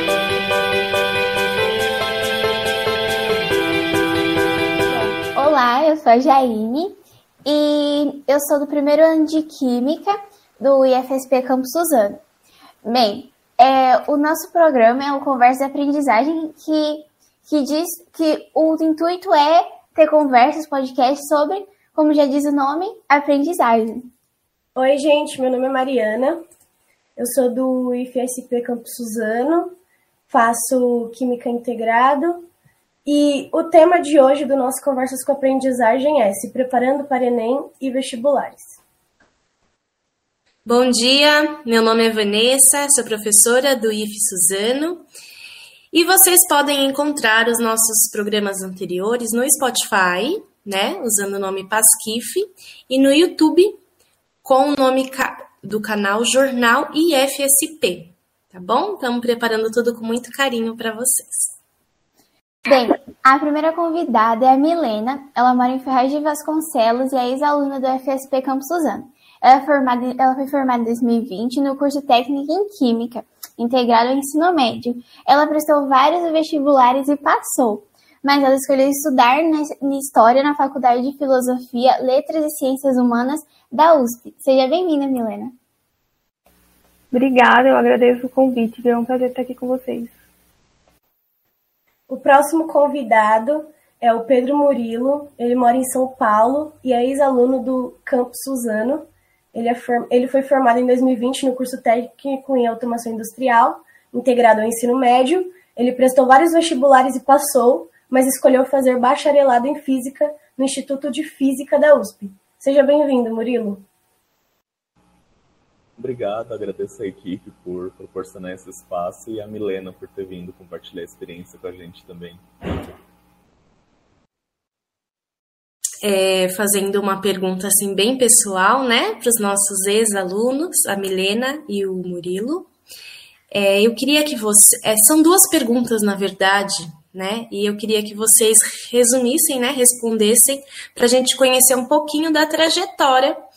sou a Jaine e eu sou do primeiro ano de Química do IFSP Campus Suzano. Bem, é, o nosso programa é o Conversa de Aprendizagem que, que diz que o intuito é ter conversas, podcasts sobre, como já diz o nome, aprendizagem. Oi, gente, meu nome é Mariana, eu sou do IFSP Campus Suzano, faço Química Integrado e o tema de hoje do nosso Conversas com Aprendizagem é se preparando para Enem e vestibulares. Bom dia, meu nome é Vanessa, sou professora do IF Suzano e vocês podem encontrar os nossos programas anteriores no Spotify, né, usando o nome Pasquif, e no YouTube com o nome do canal Jornal IFSP, tá bom? Estamos preparando tudo com muito carinho para vocês. Bem, a primeira convidada é a Milena. Ela mora em Ferraz de Vasconcelos e é ex-aluna do FSP Campos Suzano. Ela, é formada, ela foi formada em 2020 no curso técnico em Química, integrado ao ensino médio. Ela prestou vários vestibulares e passou, mas ela escolheu estudar na História na Faculdade de Filosofia, Letras e Ciências Humanas da USP. Seja bem-vinda, Milena. Obrigada, eu agradeço o convite. É um prazer estar aqui com vocês. O próximo convidado é o Pedro Murilo. Ele mora em São Paulo e é ex-aluno do Campus Suzano. Ele, é ele foi formado em 2020 no curso técnico em automação industrial, integrado ao ensino médio. Ele prestou vários vestibulares e passou, mas escolheu fazer bacharelado em física no Instituto de Física da USP. Seja bem-vindo, Murilo. Obrigado, agradeço a equipe por proporcionar esse espaço e a Milena por ter vindo compartilhar a experiência com a gente também. É, fazendo uma pergunta assim bem pessoal, né, para os nossos ex-alunos, a Milena e o Murilo. É, eu queria que você, é, são duas perguntas na verdade, né, e eu queria que vocês resumissem, né, respondessem para a gente conhecer um pouquinho da trajetória